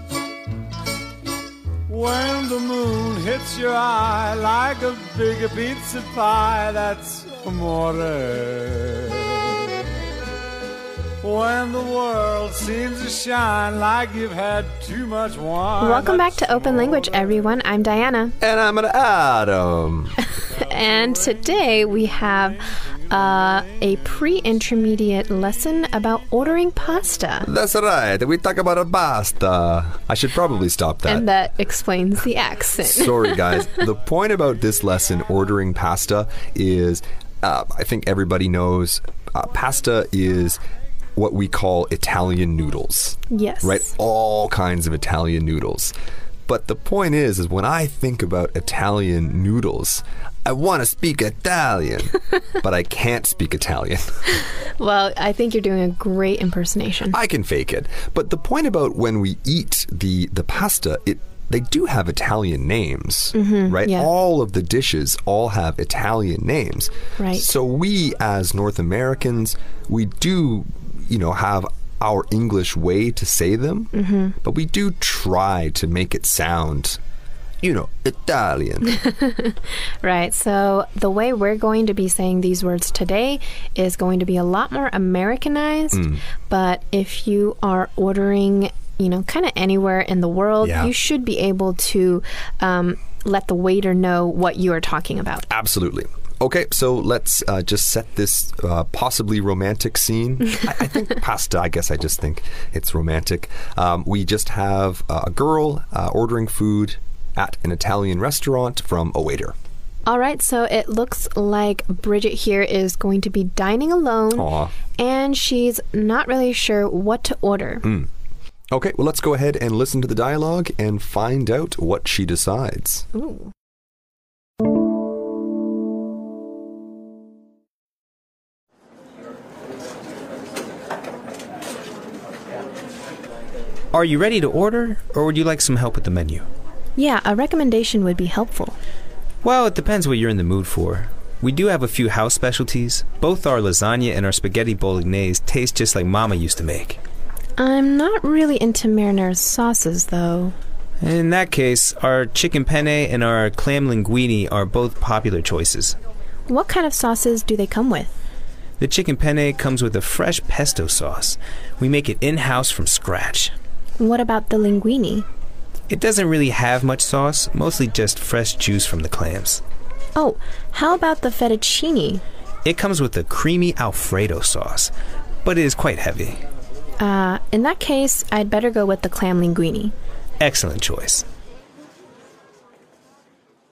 When the moon hits your eye like a big pizza pie, that's amore. When the world seems to shine like you've had too much wine. Welcome back to Open Language, everyone. I'm Diana. And I'm an Adam. And today we have uh, a pre intermediate lesson about ordering pasta. That's right. We talk about a pasta. I should probably stop that. And that explains the accent. Sorry, guys. the point about this lesson, ordering pasta, is uh, I think everybody knows uh, pasta is what we call Italian noodles. Yes. right? All kinds of Italian noodles. But the point is, is when I think about Italian noodles, I want to speak Italian, but I can't speak Italian. Well, I think you're doing a great impersonation. I can fake it. But the point about when we eat the the pasta, it they do have Italian names, right? Mm-hmm. yeah. All of the dishes all have Italian names. Right. So we as North Americans, we do, you know, have our English way to say them, Mm-hmm. but we do try to make it sound, you know, Italian. Right, so the way we're going to be saying these words today is going to be a lot more Americanized, Mm. but if you are ordering, you know, kind of anywhere in the world, Yeah. you should be able to um, let the waiter know what you are talking about. Absolutely. Okay, so let's uh, just set this uh, possibly romantic scene. I, I think pasta, I guess I just think it's romantic. Um, we just have uh, a girl uh, ordering food at an Italian restaurant from a waiter. All right, so it looks like Bridget here is going to be dining alone, Aw. and she's not really sure what to order. Okay, well, let's go ahead and listen to the dialogue and find out what she decides. Ooh. Are you ready to order, or would you like some help with the menu? Yeah, a recommendation would be helpful. Well, it depends what you're in the mood for. We do have a few house specialties. Both our lasagna and our spaghetti bolognese taste just like Mama used to make. I'm not really into marinara sauces, though. In that case, our chicken penne and our clam linguine are both popular choices. What kind of sauces do they come with? The chicken penne comes with a fresh pesto sauce. We make it in house from scratch. What about the linguine? It doesn't really have much sauce, mostly just fresh juice from the clams. Oh, how about the fettuccine? It comes with a creamy Alfredo sauce, but it is quite heavy. Uh, in that case, I'd better go with the clam linguine. Excellent choice.